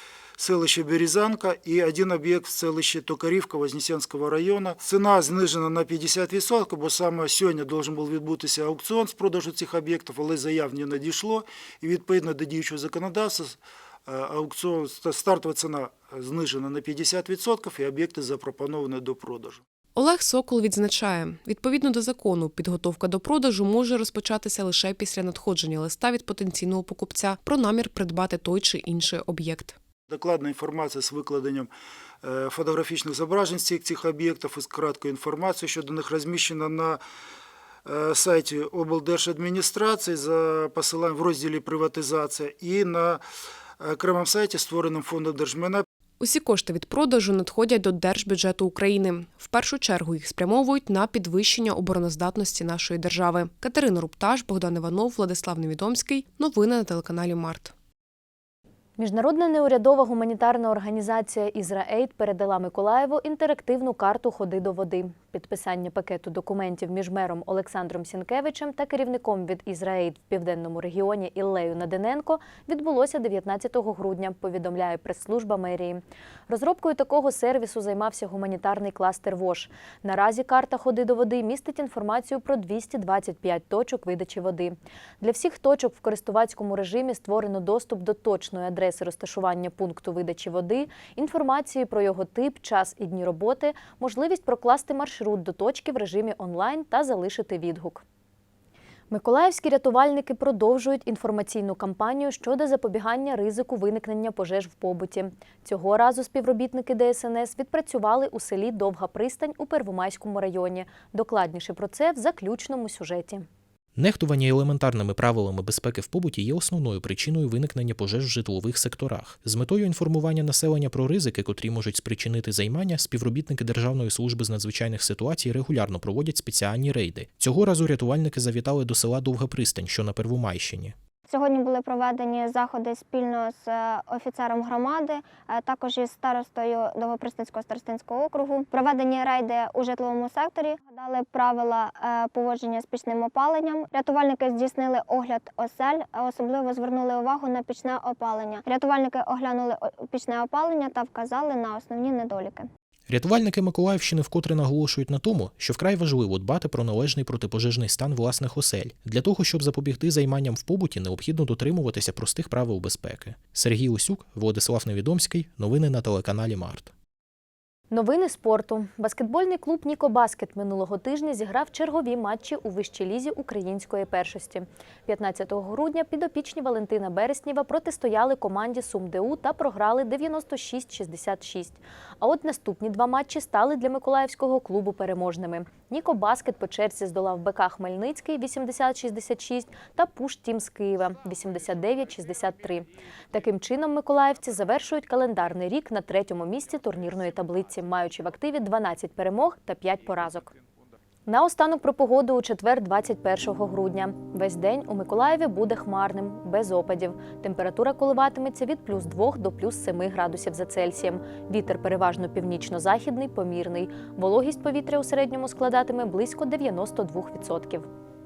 селищі Березанка і один об'єкт в селищі Токарівка Вознесенського району. Ціна знижена на 50%, бо саме сьогодні должен був відбутися аукціон з продажу цих об'єктів, але заяв не надійшло. І відповідно до діючого законодавства е, аукціон, стартова ціна знижена на 50% і об'єкти запропоновані до продажу. Олег Сокол відзначає, відповідно до закону, підготовка до продажу може розпочатися лише після надходження листа від потенційного покупця про намір придбати той чи інший об'єкт. Докладна інформація з викладенням е, фотографічних зображень цих, цих об'єктів із краткою інформацією щодо них розміщена на е, сайті облдержадміністрації за посиланням в розділі приватизація і на окремому сайті, створеному фондом держмайна. Усі кошти від продажу надходять до держбюджету України. В першу чергу їх спрямовують на підвищення обороноздатності нашої держави. Катерина Рупташ, Богдан Іванов, Владислав Невідомський. Новини на телеканалі Март. Міжнародна неурядова гуманітарна організація «Ізраейд» передала Миколаєву інтерактивну карту Ходи до води. Підписання пакету документів між мером Олександром Сінкевичем та керівником від «Ізраейд» в південному регіоні Іллею Надененко відбулося 19 грудня, повідомляє прес-служба мерії. Розробкою такого сервісу займався гуманітарний кластер ВОШ. Наразі карта Ходи до води містить інформацію про 225 точок видачі води. Для всіх точок в користувацькому режимі створено доступ до точної адреси розташування пункту видачі води, інформації про його тип, час і дні роботи, можливість прокласти маршрут до точки в режимі онлайн та залишити відгук. Миколаївські рятувальники продовжують інформаційну кампанію щодо запобігання ризику виникнення пожеж в побуті. Цього разу співробітники ДСНС відпрацювали у селі Довга Пристань у Первомайському районі. Докладніше про це в заключному сюжеті. Нехтування елементарними правилами безпеки в побуті є основною причиною виникнення пожеж в житлових секторах. З метою інформування населення про ризики, котрі можуть спричинити займання, співробітники Державної служби з надзвичайних ситуацій регулярно проводять спеціальні рейди. Цього разу рятувальники завітали до села Довга Пристань, що на Первомайщині. Сьогодні були проведені заходи спільно з е, офіцером громади, е, також із старостою Довгопристанського старостинського округу. Проведені рейди у житловому секторі, гадали правила е, поводження з пічним опаленням. Рятувальники здійснили огляд осель, особливо звернули увагу на пічне опалення. Рятувальники оглянули пічне опалення та вказали на основні недоліки. Рятувальники Миколаївщини вкотре наголошують на тому, що вкрай важливо дбати про належний протипожежний стан власних осель. Для того, щоб запобігти займанням в побуті, необхідно дотримуватися простих правил безпеки. Сергій Усюк, Владислав Невідомський. Новини на телеканалі Март. Новини спорту. Баскетбольний клуб Нікобаскет минулого тижня зіграв чергові матчі у вищій лізі української першості. 15 грудня підопічні Валентина Береснєва протистояли команді СумДУ та програли 96-66. А от наступні два матчі стали для миколаївського клубу переможними. Ніко Баскет по черзі здолав БК Хмельницький 80-66 та Пуш Тім з Києва 89-63. Таким чином, миколаївці завершують календарний рік на третьому місці турнірної таблиці, маючи в активі 12 перемог та 5 поразок. Наостанок про погоду у четвер, 21 грудня. Весь день у Миколаєві буде хмарним, без опадів. Температура коливатиметься від плюс 2 до плюс 7 градусів за Цельсієм. Вітер переважно північно-західний, помірний. Вологість повітря у середньому складатиме близько 92%.